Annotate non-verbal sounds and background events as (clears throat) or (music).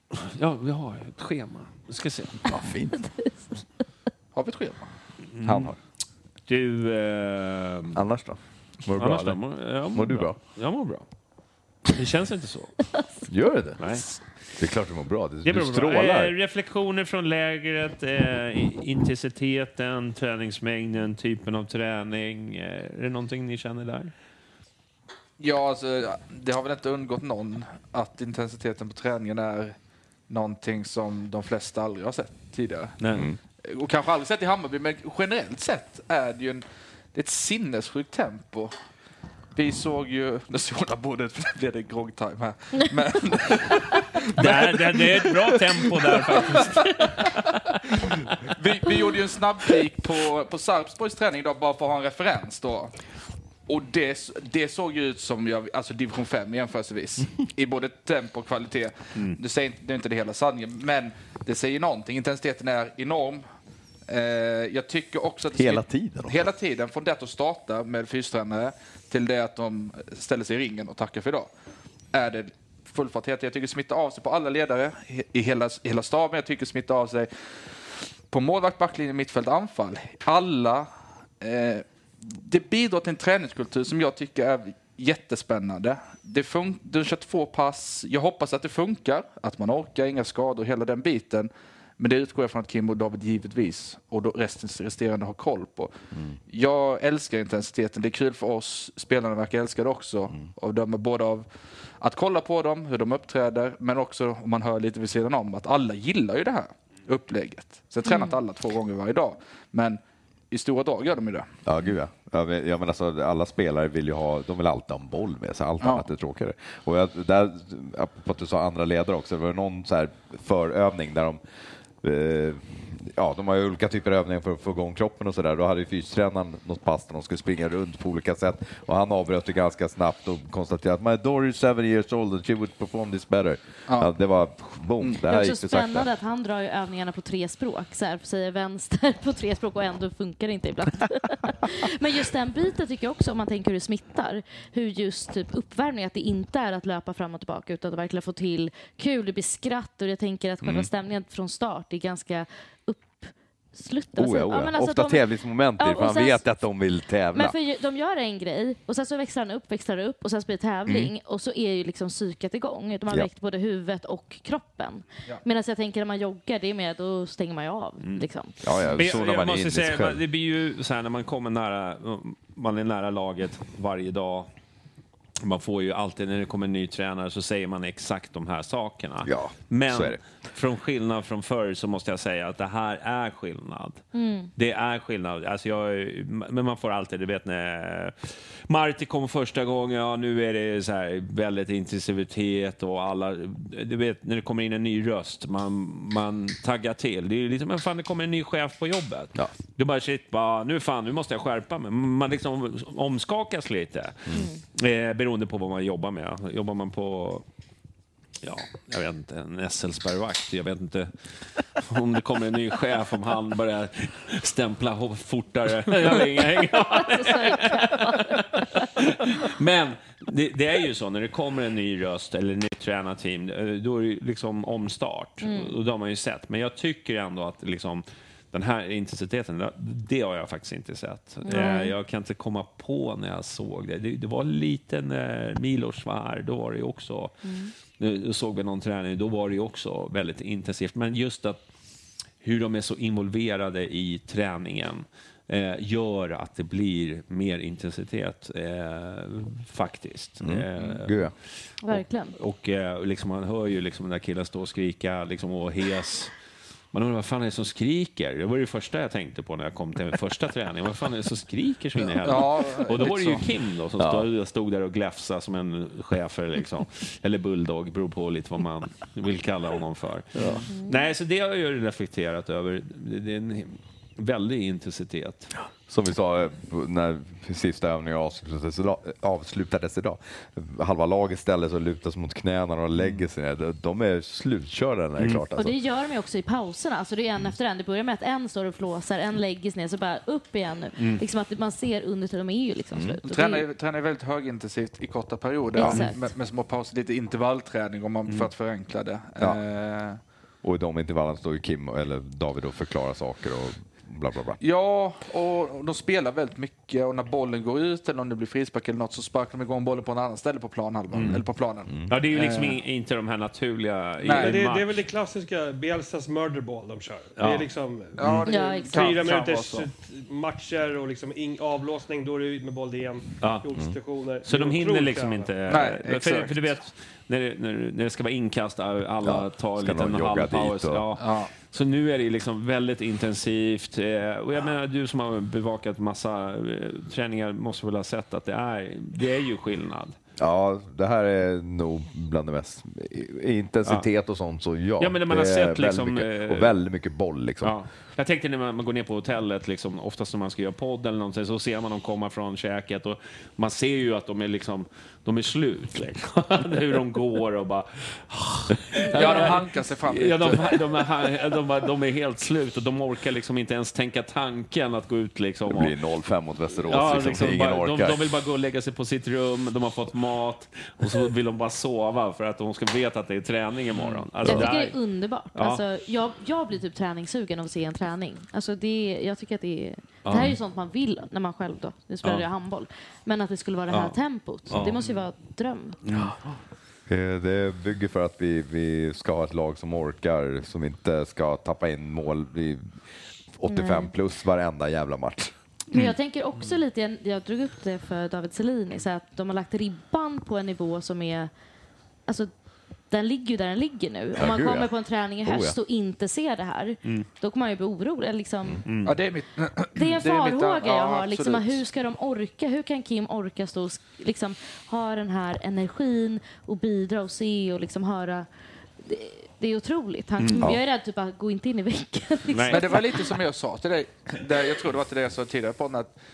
Ja, vi har ett schema. Vi ska (laughs) se. Ja, (laughs) fint. Har vi ett schema? Han har. Mm. Du... Eh, Annars då? Mår du bra? annars då? eller? Mår, jag Mår du bra? Jag mår (laughs) bra. Det känns inte så. Gör det? Nej. Det är klart du mår bra. Du, Det du beror bra. Eh, strålar. reflektioner från lägret, eh, i- intensiteten, träningsmängden, typen av träning. Eh, är det någonting ni känner där? Ja, alltså, det har väl inte undgått någon att intensiteten på träningen är någonting som de flesta aldrig har sett tidigare. Nej. (laughs) (laughs) Och kanske aldrig sett i Hammarby, men generellt sett är det ju en, det är ett sinnessjukt tempo. Vi såg ju... (laughs) Nu zonar bordet, för det blev det grogg-time här. Men, (laughs) Det, är, det, det är ett bra tempo där faktiskt. (laughs) Vi, vi gjorde ju en snabb peek på, på Sarpsborgs träning idag bara för att ha en referens då. Och det, det såg ju ut som jag, alltså division (laughs) 5 jämförelsevis. I både tempo och kvalitet. Mm. Du säger inte, det är inte det hela sanningen, men det säger någonting. Intensiteten är enorm. Eh, jag tycker också att... det Hela tiden också. Hela tiden. Från det att de startar med fystränare till det att de ställer sig i ringen och tackar för idag. Är det full fart hela tiden. Jag tycker det smittar av sig på alla ledare i- i hela, i hela staben. Jag tycker det smittar av sig på målvakt, backlinje, mittfält, anfall. Alla. Eh, det bidrar till en träningskultur som jag tycker är jättespännande. Det fun- du kör två pass. Jag hoppas att det funkar, att man orkar, inga skador, hela den biten. Men det utgår jag från att Kim och David givetvis och då resten resterande har koll på. Jag älskar intensiteten. Det är kul för oss. Spelarna verkar älska det också. Och de är både av att kolla på dem, hur de uppträder, men också om man hör lite vid sidan om att alla gillar ju det här upplägget. Sen tränar inte alla två gånger varje dag, men i stora drag gör de ju det. Ja, gud ja. ja. men- ja, men alltså, alla spelare vill ju ha, de vill alltid ha en boll med sig, allt Ja. annat är tråkigare. Och jag, där, apropå att du sa andra ledare också, det var någon så här förövning där de eh, Ja, de har ju olika typer av övningar för att få igång kroppen och sådär. Då hade ju fystränaren något pass där de skulle springa runt på olika sätt och han avbröt det ganska snabbt och konstaterade att my daughter is seven years old and she would perform this better. Ja. det var boom, det Det här är gick också för sakta. spännande att han drar ju övningarna på tre språk. Så här, säger vänster på tre språk och ändå funkar det inte (laughs) ibland. Men just den biten tycker jag också, om man tänker hur det smittar, hur just typ uppvärmning, att det inte är att löpa fram och tillbaka utan att verkligen få till kul, det blir skratt och jag tänker att själva Mm. stämningen från start är ganska uppsluttad. Oh ja, oh ja. men alltså Ofta att de- tävlingsmoment i Ja, det, och för han sen- vet att de vill tävla. Men för ju- de gör en grej och sen så växlar den upp, växlar den upp och sen så blir det tävling och så är ju liksom psyket igång. De har Mm. Ja. väckt både huvudet och kroppen. Medan jag tänker när man joggar, det är mer, då stänger man ju av. Mm. Liksom. Ja, ja, Men zonar jag, jag man in måste i sig säga, själv. man- det blir ju så här när man kommer nära, man är nära laget varje dag. för man får ju alltid när det kommer en ny tränare så säger man exakt de här sakerna. Ja, Men så är det. från skillnad från förr så måste jag säga att det här är skillnad. Mm. Det är skillnad. Alltså jag, men man får alltid, du vet när Marti kom första gången, ja nu är det så här väldigt intensivitet och alla, du vet när det kommer in en ny röst, man, man taggar till. Det är ju liksom, men fan det kommer en ny chef på jobbet. Ja. Du bara shit, bara, nu fan, nu måste jag skärpa mig. Man liksom omskakas lite. Eh, beroende på vad man jobbar med. Jobbar man på ja, jag vet inte, en Esselsbergvakt. Jag vet inte om det kommer en ny chef, om han börjar stämpla ho- fortare. Jag har ingen- ingen aning. Men det, det är ju så, när det kommer en ny röst eller nytt tränarteam, eh, då är det ju liksom omstart. Och det har man ju sett. Men jag tycker ändå att liksom, den här intensiteten, det har jag faktiskt inte sett. Eh, Jag kan inte komma på när jag såg det. Det, det var lite när Milos var här, då var det ju också... Nu nu såg vi någon träning, då var det ju också väldigt intensivt. Men just att hur de är så involverade i träningen eh, gör att det blir mer intensitet, eh, faktiskt. Eh, Mm. Gud ja. Verkligen. och eh, liksom, man hör ju liksom den där killen stå och skrika liksom, och hes. Man undrar vad fan är det som skriker? Det var det första jag tänkte på när jag kom till första träningen. Vad fan är det som skriker så in i helvete? Ja, och då var det ju liksom. Kim då som stod, stod där och gläfsade som en schäfer liksom. Eller bulldog, beror på lite vad man vill kalla honom för. Nej, så det har jag ju reflekterat över. Det det är en Mm. väldig intensitet. Som vi sa eh, på- när sista övningen avslutades idag, avslutades idag. Halva laget ställer sig och lutar sig mot knäna och lägger sig ner. De- De är slutkörda när det är klart. Och Alltså. Mm. det gör de ju också i pauserna. Alltså det är en efter en. Det börjar med att en står och flåsar, en lägger sig ner, så bara upp igen nu. Mm. Liksom att man ser under till de är ju liksom slut. Och De det tränar, är- ju- tränar ju väldigt högintensivt i korta perioder Exakt. med, med små pauser, lite intervallträning om man, för att förenkla det. Ja. Eh, Och i de intervallen står ju Kim eller David och förklarar saker och bla bla bla. Ja, och de spelar väldigt mycket och när bollen går ut eller om det blir frispark eller något så sparkar de igång bollen på en annan ställe på planhalvan. Eller på planen. Eh. Ja, det är ju liksom in- inte de här naturliga... i Nej, Men det, det är match. väl det klassiska Bielsas murderball de kör. Det Ja. är liksom Ja, det Ja, exakt. kan- fyra kan vara minuters eh, så. matcher och liksom ing, avblåsning, då är det ut med boll igen. Ja. Mm. Jordstationer. Så de hinner Otroligt liksom jävla. inte... Nej, för, exakt. för du vet, när det, när, det- när det ska vara inkast, alla Ja, tar ska lite en någon jogga halv paus. dit och- Ja. Ja. Så nu är det ju liksom väldigt intensivt. eh, Och jag menar, du som har bevakat massa eh, träningar måste väl ha sett att det är, det är ju skillnad. Ja, det här är nog bland det mest. i- Intensitet och sånt så ja. Ja, men när man det har är sett väldigt liksom, mycket, eh, och väldigt mycket boll liksom. Ja. Jag tänkte när man man går ner på hotellet, liksom, oftast när man ska göra podd eller någonting, så ser man dem komma från käket och man ser ju att de är, liksom, de är slut. Liksom. (laughs) Hur de går och bara... (laughs) Ja, de hankar sig fram Ja, de, lite. de, är, de, är- de är helt slut och de orkar liksom inte ens tänka tanken att gå ut. Liksom, Det och, blir 0-5 mot Västerås. ja, liksom, liksom, ingen bara, de, orkar. de vill bara gå och lägga sig på sitt rum, de har fått mat och så vill de bara sova för att de ska veta att det är träning Mm. imorgon. Alltså, Jag det tycker det här- är underbart. Ja. Alltså, jag, jag blir typ träningssugen av att se en träning. Alltså, det, jag tycker att det är... Det här är ju sånt man vill när man själv då, nu spelade jag handboll, men att det skulle vara det här tempot, det måste ju vara dröm. Eh, Det bygger för att vi, vi ska ha ett lag som orkar, som inte ska tappa in mål i 85 plus varenda jävla match. Men jag tänker också lite, jag- jag drog upp det för David Selin, så att de har lagt ribban på en nivå som är, alltså den ligger ju där den ligger nu. Om man gud, kommer ja. på en träning i höst ja. och inte ser det här, Mm. mm. då kommer man ju bli orolig. eller Liksom, Ja, det är mitt... (clears throat) Det är en Det är mitt- farhåga jag ja, har. Liksom, absolut. hur ska de orka? Hur kan Kim orka stå och sk- liksom, ha den här energin och bidra och se och liksom höra? Det, det är otroligt. Han, Jag är rädd typ att gå inte in i väggen. Liksom. Nej. Mm. Men det var lite som jag sa till dig, där jag tror det var till dig jag sa tidigare på den, att